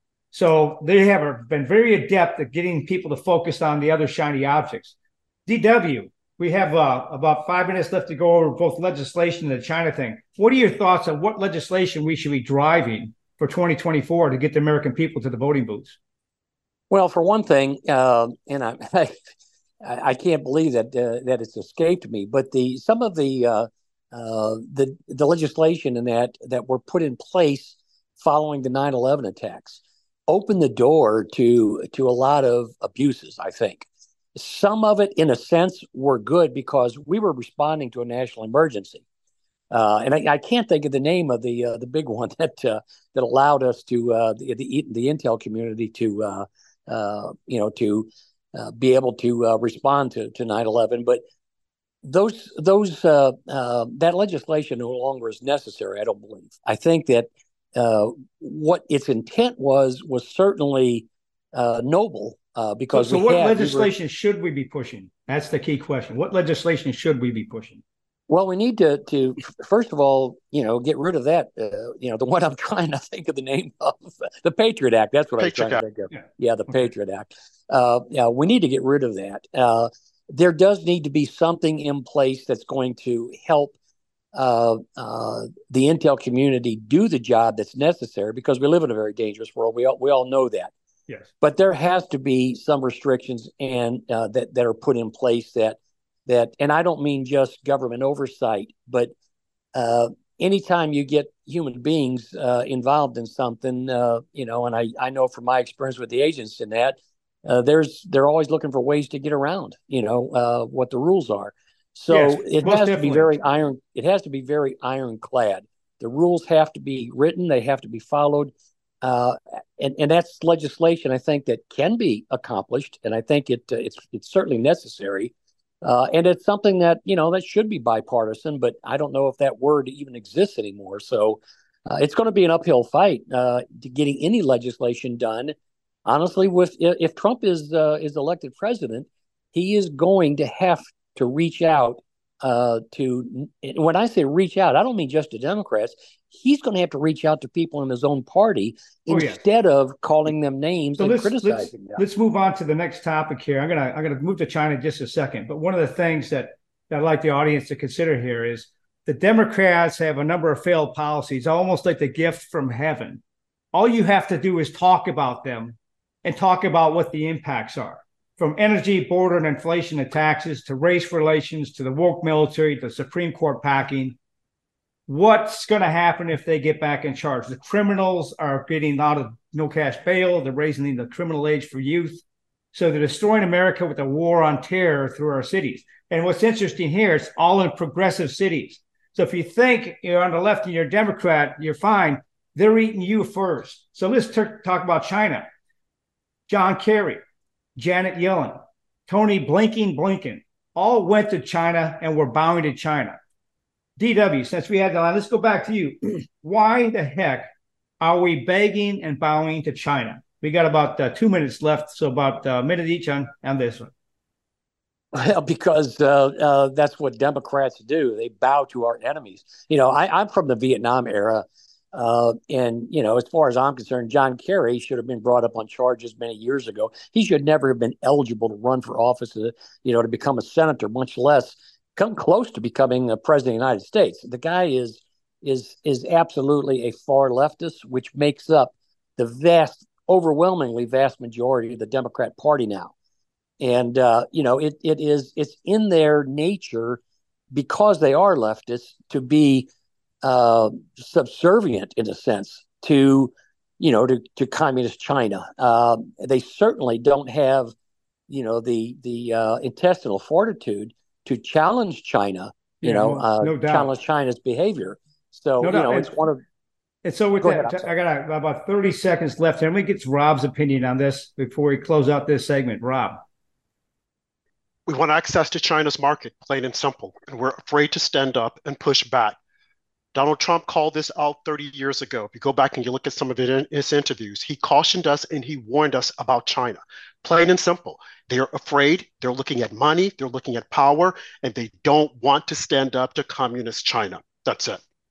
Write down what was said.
So they have been very adept at getting people to focus on the other shiny objects. DW, we have uh, about five minutes left to go over both legislation and the China thing. What are your thoughts on what legislation we should be driving for 2024 to get the American people to the voting booths? Well, for one thing, uh, and I, I, I, can't believe that uh, that it's escaped me, but the some of the uh, uh the the legislation and that that were put in place following the 9/11 attacks opened the door to to a lot of abuses. I think some of it, in a sense, were good because we were responding to a national emergency. Uh, and I, I, can't think of the name of the uh, the big one that uh, that allowed us to uh, the, the, the Intel community to uh, uh, you know to be able to respond to to 9/11. But those those that legislation no longer is necessary. I don't believe. I think that what its intent was was certainly noble because so, so what legislation we were, should we be pushing? That's the key question. What legislation should we be pushing? Well, we need to to first of all, you know, get rid of that. Uh, you know, the one I'm trying to think of the name of the Patriot Act. That's what Patriot I was trying Act. to think of. Yeah, yeah the. Patriot Act. Uh, yeah, we need to get rid of that. Uh, there does need to be something in place that's going to help uh, uh, the intel community do the job that's necessary because we live in a very dangerous world. We all we all know that. Yes. But there has to be some restrictions and uh, that that are put in place that that, and I don't mean just government oversight, but uh, anytime you get human beings uh, involved in something, uh, you know, and I, I know from my experience with the agents in that, uh, there's they're always looking for ways to get around, you know, uh, what the rules are. So yes, it has definitely. to be very iron. It has to be very ironclad. The rules have to be written. They have to be followed. Uh, and, and that's legislation I think that can be accomplished, and I think it it's it's certainly necessary. Uh, and it's something that you know that should be bipartisan, but I don't know if that word even exists anymore. So uh, it's going to be an uphill fight uh, to getting any legislation done. Honestly, with if Trump is uh, is elected president, he is going to have to reach out uh, to when I say reach out, I don't mean just to Democrats. He's going to have to reach out to people in his own party oh, instead yeah. of calling them names so and let's, criticizing let's, them. Let's move on to the next topic here. I'm gonna I'm gonna move to China in just a second. But one of the things that, that I'd like the audience to consider here is the Democrats have a number of failed policies, almost like the gift from heaven. All you have to do is talk about them and talk about what the impacts are from energy, border, and inflation to taxes to race relations to the woke military to Supreme Court packing. What's going to happen if they get back in charge? The criminals are getting out of no cash bail. They're raising the criminal age for youth. So they're destroying America with a war on terror through our cities. And what's interesting here, it's all in progressive cities. So if you think you're on the left and you're a Democrat, you're fine. They're eating you first. So let's t- talk about China. John Kerry, Janet Yellen, Tony Blinking Blinken, all went to China and were bowing to China. DW, since we had the line, let's go back to you. Why the heck are we begging and bowing to China? We got about uh, two minutes left, so about a minute each on, on this one. Well, because uh, uh, that's what Democrats do. They bow to our enemies. You know, I, I'm from the Vietnam era. Uh, and you know, as far as I'm concerned, John Kerry should have been brought up on charges many years ago. He should never have been eligible to run for office, to, uh, you know, to become a senator, much less come close to becoming a president of the United States. The guy is is is absolutely a far leftist, which makes up the vast, overwhelmingly vast majority of the Democrat Party now. And uh, you know, it it is it's in their nature because they are leftists to be uh, subservient in a sense to you know to, to communist China. Uh, they certainly don't have you know the the uh, intestinal fortitude to challenge China. You yeah, know, no, no uh, challenge China's behavior. So no you know, it's one of. And so with that, ahead, I got about thirty seconds left. Let me get Rob's opinion on this before we close out this segment. Rob. We want access to China's market, plain and simple, and we're afraid to stand up and push back. Donald Trump called this out 30 years ago. If you go back and you look at some of it in his interviews, he cautioned us and he warned us about China. Plain and simple. They're afraid, they're looking at money, they're looking at power, and they don't want to stand up to communist China. That's it.